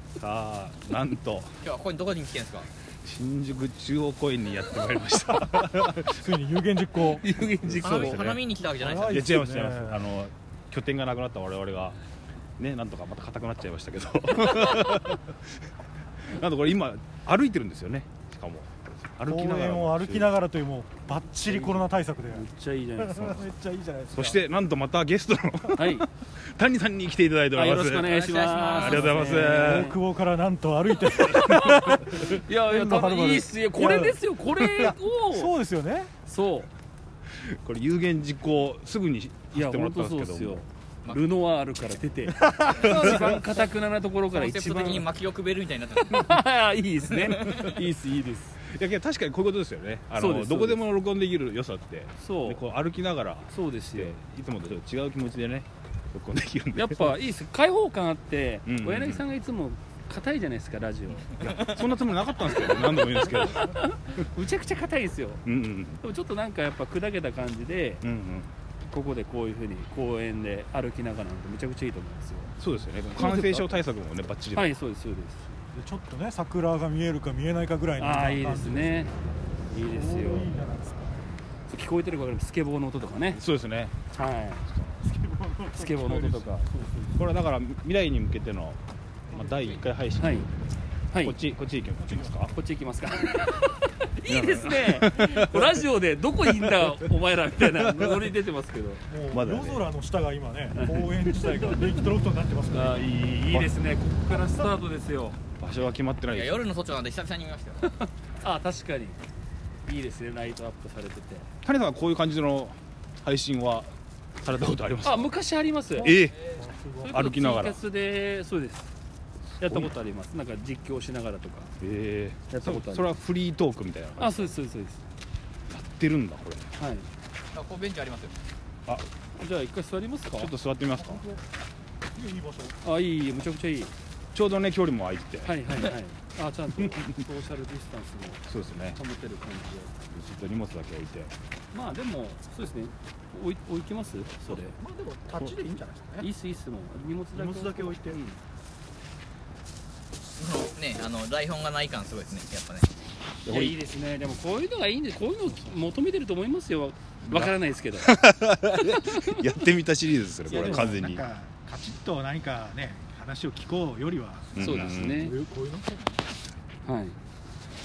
さあなんと今日はここにどこに来てんですか。新宿中央公園にやってまいりましたつ いに有言実行。有言実花行で見、した花ね見に来たわけじゃないいでや違いますい違いいでますねすあの拠点がなくなった我々がねなんとかまた硬くなっちゃいましたけど なんとこれ今歩いてるんですよねしかも歩公きながら園を歩きながらというもうバッチリコロナ対策で。めっちゃいいじゃないめっですか。ちゃいいじゃないですか。そしてなんとまたゲストの はい、谷さんに来ていただいておありよまろすしくお願いします。ありがとうござ大い久保からなんと歩いて。いやい遠や、藤はるばるいいっすよ、これですよ、これ そを。うですよね。そこれ有言実行すぐにしう、いや、てもら本ったん当ですけそうでどすよ。ルノワールから出て、一すか。番かたくななところコからンセ一 プト番。的にい薪をくべるみたいになってる。いですね。いいっす、いいです。いやけど確かにこういうことですよねあそうでのすどこでも録音できる良さってそでう、こう歩きながらそうですよで。いつもとちょっと違う気持ちでね録音できるんでやっぱいいっす、開放感あってうんうんう、ん小柳さんがいつも。硬いじゃないですか ラジそんなつもりなかったんですけど何度も言うんですけどオむちゃくちゃ硬いですよ うんうんでもちょっとなんかやっぱ砕けた感じでうんうんここでこういうふうに公園で歩きながらなんてむちゃくちゃいいと思うんですよそうですよね感染症対策もねバッチリはいそうですそうですちょっとね桜が見えるか見えないかぐらいの。ああいいです。ねいいですよいいじゃないですか。聞こえてるか分かるスケボーの音とかねそうですねはいスケボーの音とかこれはだから未来に向けての、まあ、第1回配信、はいはいこっちこっち行きますいいですかこっち行きますか いいですね ラジオでどこにいんだお前らみたいなノリ出てますけどもうまだね夜空の下が今 ね公園自体が電気トロットになってます から。あーいいいいですねここからスタートですよ場所は決まってないいや、です夜の都庁なんで、久々に見ましたよ。あー確かにいいですねライトアップされてて谷さんはこういう感じの配信はされたことありますあ昔ありますええそれこそ歩きながらツイキャスでそうですやったことありますなんか実況しながらとかえやったこそとあるそれはフリートークみたいな感あそうですそうですそうでじやってるんだこれすはいあここベンチあります よ。じゃあ一回座りますかちょっと座ってみますかいい場所。あいいいいむちゃくちゃいいちょうどね距離も空いてて、はいはいはいあちゃんとソーシャルディスタンスそうですねも保てる感じちょでっと荷物だけ置いてまあでもそうですね置い置いきますそれまあでも立ちでいいんじゃないですかいいっすいいっすもう荷物だけ荷物だけ置いてうんね、あの台本がない感すごいですね。やっぱね。いやいいですねでもこういうのがいいんでこういうの求めてると思いますよわからないですけど やってみたシリーズですねいやでもなんかカチッと何かね話を聞こうよりは。そうですこねういうこういうの。 はい